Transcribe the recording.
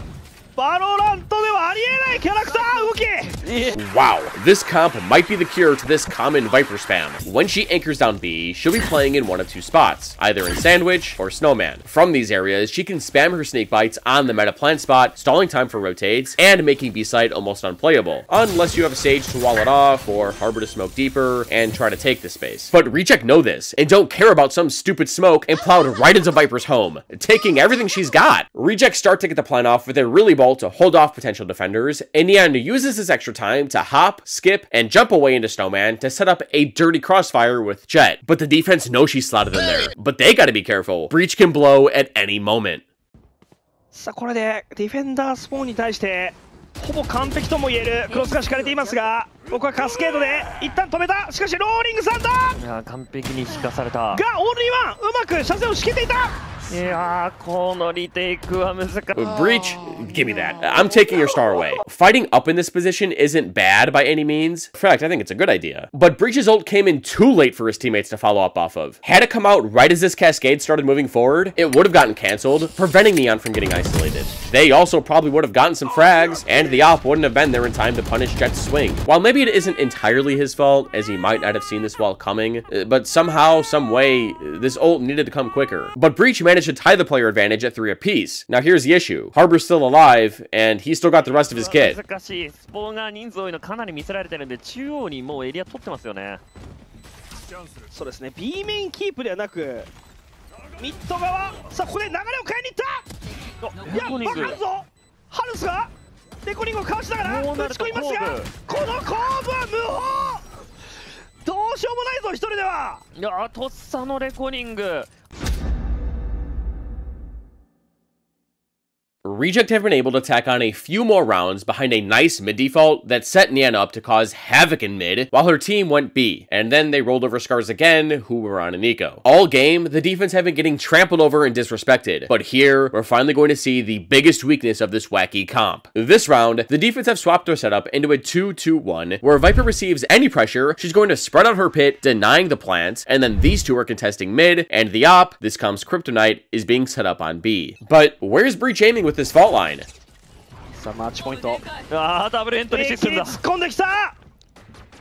Wow, this comp might be the cure to this common Viper spam. When she anchors down B, she'll be playing in one of two spots, either in Sandwich or Snowman. From these areas, she can spam her snake bites on the meta plant spot, stalling time for rotates, and making B side almost unplayable, unless you have a Sage to wall it off or Harbor to smoke deeper and try to take the space. But Reject know this and don't care about some stupid smoke and plowed right into Viper's home, taking everything she's got. Reject start to get the plan off with a really ball to hold off potential defenders, Indiana uses his extra time to hop, skip, and jump away into Snowman to set up a dirty crossfire with Jett. But the defense knows she's slotted in there, but they gotta be careful. Breach can blow at any moment. さあこれでディフェンダースポーンに対してほぼ完璧とも言えるクロスが敷かれていますがここはカスケードで一旦止めたしかしローリングサンダーいや完璧に引かされたがオールインワンうまく車線を敷けていたいやこのリテイクは難しい Breach, give me that. I'm taking your star away. Fighting up in this position isn't bad by any means. In fact, I think it's a good idea. But Breach's ult came in too late for his teammates to follow up off of. Had it come out right as this cascade started moving forward, it would have gotten cancelled, preventing Neon from getting isolated. They also probably would have gotten some frags, and the op wouldn't have been there in time to punish Jett's swing. While maybe Maybe it isn't entirely his fault, as he might not have seen this wall coming, uh, but somehow, some way, this ult needed to come quicker. But Breach managed to tie the player advantage at 3 apiece. Now here's the issue. Harbor's still alive, and he's still got the rest of his kit. B 面キープではなくミッド側さあここで流れを変えにいったやばかんぞハルスがレコニングをかわしながら打ち込みますがこの後部は無法。どうしようもないぞ一人では。いやーとっさのレコニング Reject have been able to tack on a few more rounds behind a nice mid default that set Neon up to cause havoc in mid, while her team went B, and then they rolled over Scars again, who were on an eco. All game, the defense have been getting trampled over and disrespected, but here, we're finally going to see the biggest weakness of this wacky comp. This round, the defense have swapped their setup into a 2-2-1, where Viper receives any pressure, she's going to spread out her pit, denying the plants, and then these two are contesting mid, and the op, this comes Kryptonite, is being set up on B. But where's Breach aiming with with this fault line? さあ、マッチポイント。ああ、ダブルエントリーシステムだ。突っ込んできた